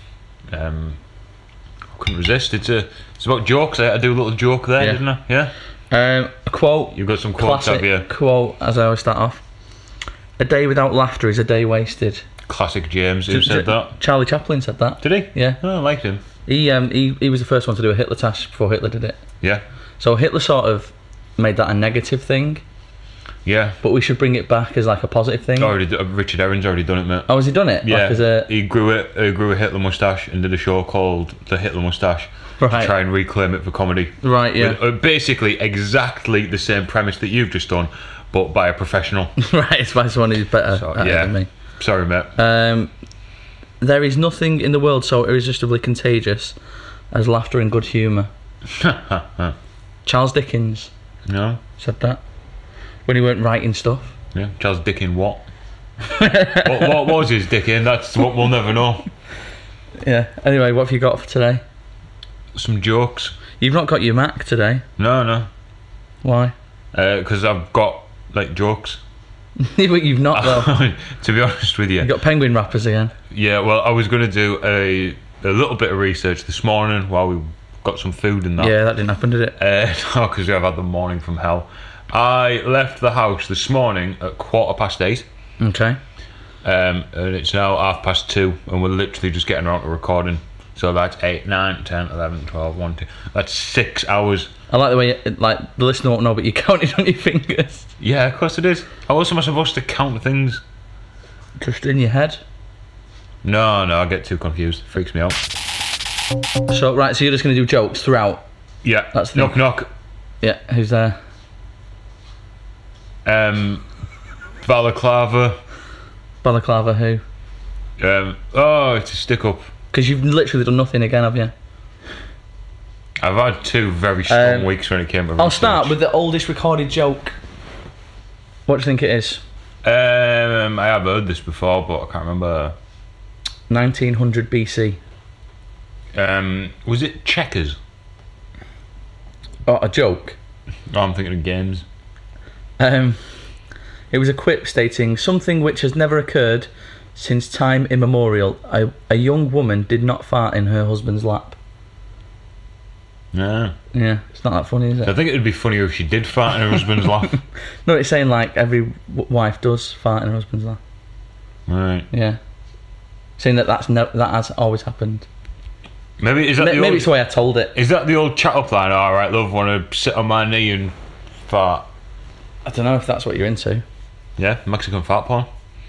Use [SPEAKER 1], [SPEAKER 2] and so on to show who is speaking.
[SPEAKER 1] I? Um, I couldn't resist. It's a, it's about jokes. I had to do a little joke there,
[SPEAKER 2] Yeah.
[SPEAKER 1] didn't I? Yeah.
[SPEAKER 2] Um, a quote.
[SPEAKER 1] You've got some quotes,
[SPEAKER 2] classic
[SPEAKER 1] have you?
[SPEAKER 2] quote as I always start off. A day without laughter is a day wasted.
[SPEAKER 1] Classic James. Who
[SPEAKER 2] J-
[SPEAKER 1] said
[SPEAKER 2] J-
[SPEAKER 1] that?
[SPEAKER 2] Charlie Chaplin said that.
[SPEAKER 1] Did he?
[SPEAKER 2] Yeah.
[SPEAKER 1] Oh, I liked him.
[SPEAKER 2] He, um, he he was the first one to do a Hitler task before Hitler did it.
[SPEAKER 1] Yeah.
[SPEAKER 2] So Hitler sort of made that a negative thing,
[SPEAKER 1] Yeah.
[SPEAKER 2] but we should bring it back as like a positive thing.
[SPEAKER 1] Already, d- uh, Richard Herring's already done it, mate.
[SPEAKER 2] Mm. Oh, has he done it? Like
[SPEAKER 1] yeah.
[SPEAKER 2] as a-
[SPEAKER 1] he grew it. He grew a Hitler mustache and did a show called The Hitler Mustache
[SPEAKER 2] Right.
[SPEAKER 1] to try and reclaim it for comedy.
[SPEAKER 2] Right, yeah.
[SPEAKER 1] With, uh, basically, exactly the same premise that you've just done, but by a professional.
[SPEAKER 2] right, it's by someone who's better
[SPEAKER 1] So,
[SPEAKER 2] at it
[SPEAKER 1] yeah.
[SPEAKER 2] than me.
[SPEAKER 1] Sorry, mate.
[SPEAKER 2] Um, there is nothing in the world so irresistibly contagious as laughter and good humour. Charles Dickens
[SPEAKER 1] no.
[SPEAKER 2] said that when he weren't writing stuff.
[SPEAKER 1] Yeah, Charles Dickin what? what? What was his Dickin? That's what we'll never know.
[SPEAKER 2] Yeah. Anyway, what have you got for today?
[SPEAKER 1] Some jokes.
[SPEAKER 2] You've not got your Mac today.
[SPEAKER 1] No, no.
[SPEAKER 2] Why?
[SPEAKER 1] Because I've got, like, jokes.
[SPEAKER 2] You've not though.
[SPEAKER 1] to be honest with you.
[SPEAKER 2] You've got penguin wrappers again.
[SPEAKER 1] yeah, well, I was going to do a, a little bit of research this morning while we got some food and that.
[SPEAKER 2] Yeah, that didn't happen, did it?
[SPEAKER 1] Uh, no, because I've had the morning from hell. I left the house this morning at quarter past eight.
[SPEAKER 2] Okay.
[SPEAKER 1] Um, and it's now half past two, and we're literally just getting around to recording. So that's 8, 9, 10, 11, 12, 1, 2. That's six hours.
[SPEAKER 2] I like the way, you, like, the listener won't know, but you counted on your fingers.
[SPEAKER 1] Yeah, of course it is. How else am I supposed to count things?
[SPEAKER 2] Just in your head.
[SPEAKER 1] No, no, I get too confused. It freaks me out.
[SPEAKER 2] So, right, so you're just going to do jokes throughout.
[SPEAKER 1] Yeah,
[SPEAKER 2] That's the-
[SPEAKER 1] knock, knock.
[SPEAKER 2] Yeah, who's there?
[SPEAKER 1] Um, balaclava.
[SPEAKER 2] Balaclava, who?
[SPEAKER 1] Um, oh, it's a stick up.
[SPEAKER 2] Because you've literally done nothing again, have you?
[SPEAKER 1] I've had two very strong
[SPEAKER 2] Um,
[SPEAKER 1] weeks when it came to
[SPEAKER 2] I'll start with the oldest recorded joke. What do you think it is?
[SPEAKER 1] Um, I have heard this before, but I can't remember.
[SPEAKER 2] 1900 BC.
[SPEAKER 1] Um, was it checkers?
[SPEAKER 2] Oh, a joke.
[SPEAKER 1] Oh, I'm thinking of games.
[SPEAKER 2] Um, it was a quip stating something which has never occurred since time immemorial. A, a young woman did not fart in her husband's lap.
[SPEAKER 1] Yeah.
[SPEAKER 2] Yeah, it's not that funny, is
[SPEAKER 1] I
[SPEAKER 2] it?
[SPEAKER 1] think it would be funnier if she did fart in her husband's lap.
[SPEAKER 2] No, it's saying like every w- wife does fart in her husband's lap.
[SPEAKER 1] Right.
[SPEAKER 2] Yeah, saying that that's no, that has always happened.
[SPEAKER 1] Maybe is that
[SPEAKER 2] Ma-
[SPEAKER 1] the
[SPEAKER 2] Maybe
[SPEAKER 1] old,
[SPEAKER 2] it's the way I told it.
[SPEAKER 1] is that the old chat up line? All right, love, want to sit on my knee and fart.
[SPEAKER 2] I don't know if that's what you're into.
[SPEAKER 1] Yeah, Mexican fart porn.